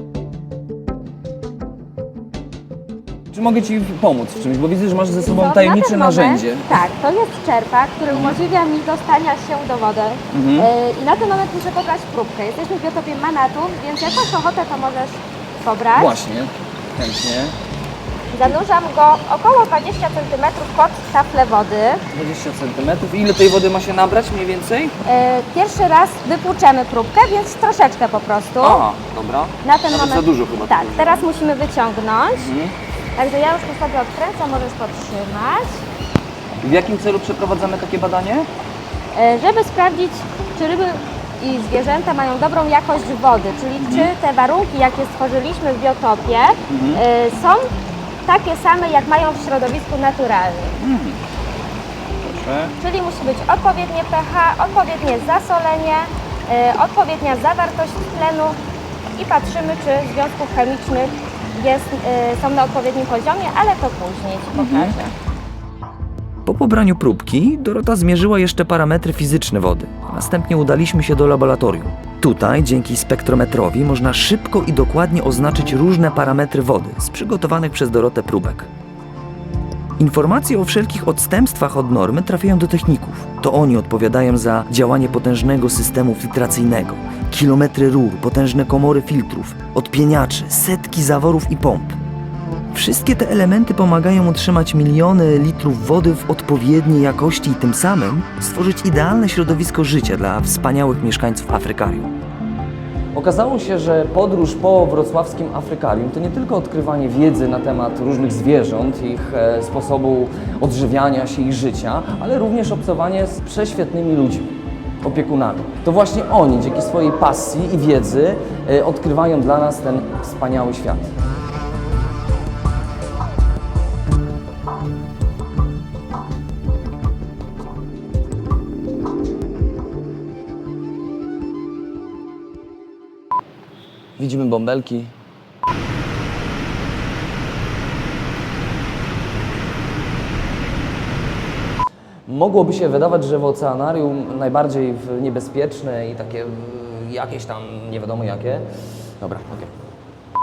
Czy mogę Ci pomóc w czymś? Bo widzę, że masz ze sobą To tajemnicze na ten moment- narzędzie. Tak, to jest czerpak, który umożliwia mi dostania się do wody. Mhm. E, I na ten moment muszę pobrać próbkę. Jesteśmy w biotopie manatów, więc jak masz ochotę, to możesz pobrać. Właśnie, chętnie. Zanurzam go około 20 cm pod taflę wody. 20 cm. Ile tej wody ma się nabrać mniej więcej? E, Pierwszy raz wypłuczemy próbkę, więc troszeczkę po prostu. Aha, dobra. Na ten Nawet moment. za dużo chyba Tak, tego teraz musimy wyciągnąć. Mhm. Także ja już tu sobie odkręcam, możesz podtrzymać. W jakim celu przeprowadzamy takie badanie? E, żeby sprawdzić, czy ryby i zwierzęta mają dobrą jakość wody, czyli czy te warunki, jakie stworzyliśmy w biotopie, e, są takie same, jak mają w środowisku naturalnym. Proszę. Czyli musi być odpowiednie pH, odpowiednie zasolenie, e, odpowiednia zawartość tlenu i patrzymy, czy związków chemicznych jest, e, są na odpowiednim poziomie, ale to później Ci pokażę. Po pobraniu próbki Dorota zmierzyła jeszcze parametry fizyczne wody. Następnie udaliśmy się do laboratorium. Tutaj, dzięki spektrometrowi, można szybko i dokładnie oznaczyć różne parametry wody z przygotowanych przez Dorotę próbek. Informacje o wszelkich odstępstwach od normy trafiają do techników. To oni odpowiadają za działanie potężnego systemu filtracyjnego. Kilometry rur, potężne komory filtrów, odpieniaczy, setki zaworów i pomp. Wszystkie te elementy pomagają utrzymać miliony litrów wody w odpowiedniej jakości i tym samym stworzyć idealne środowisko życia dla wspaniałych mieszkańców Afrykarium. Okazało się, że podróż po wrocławskim Afrykarium to nie tylko odkrywanie wiedzy na temat różnych zwierząt, ich e, sposobu odżywiania się i życia, ale również obcowanie z prześwietnymi ludźmi, opiekunami. To właśnie oni dzięki swojej pasji i wiedzy e, odkrywają dla nas ten wspaniały świat. Widzimy bąbelki. Mogłoby się wydawać, że w oceanarium najbardziej niebezpieczne i takie jakieś tam nie wiadomo jakie. Dobra, okej.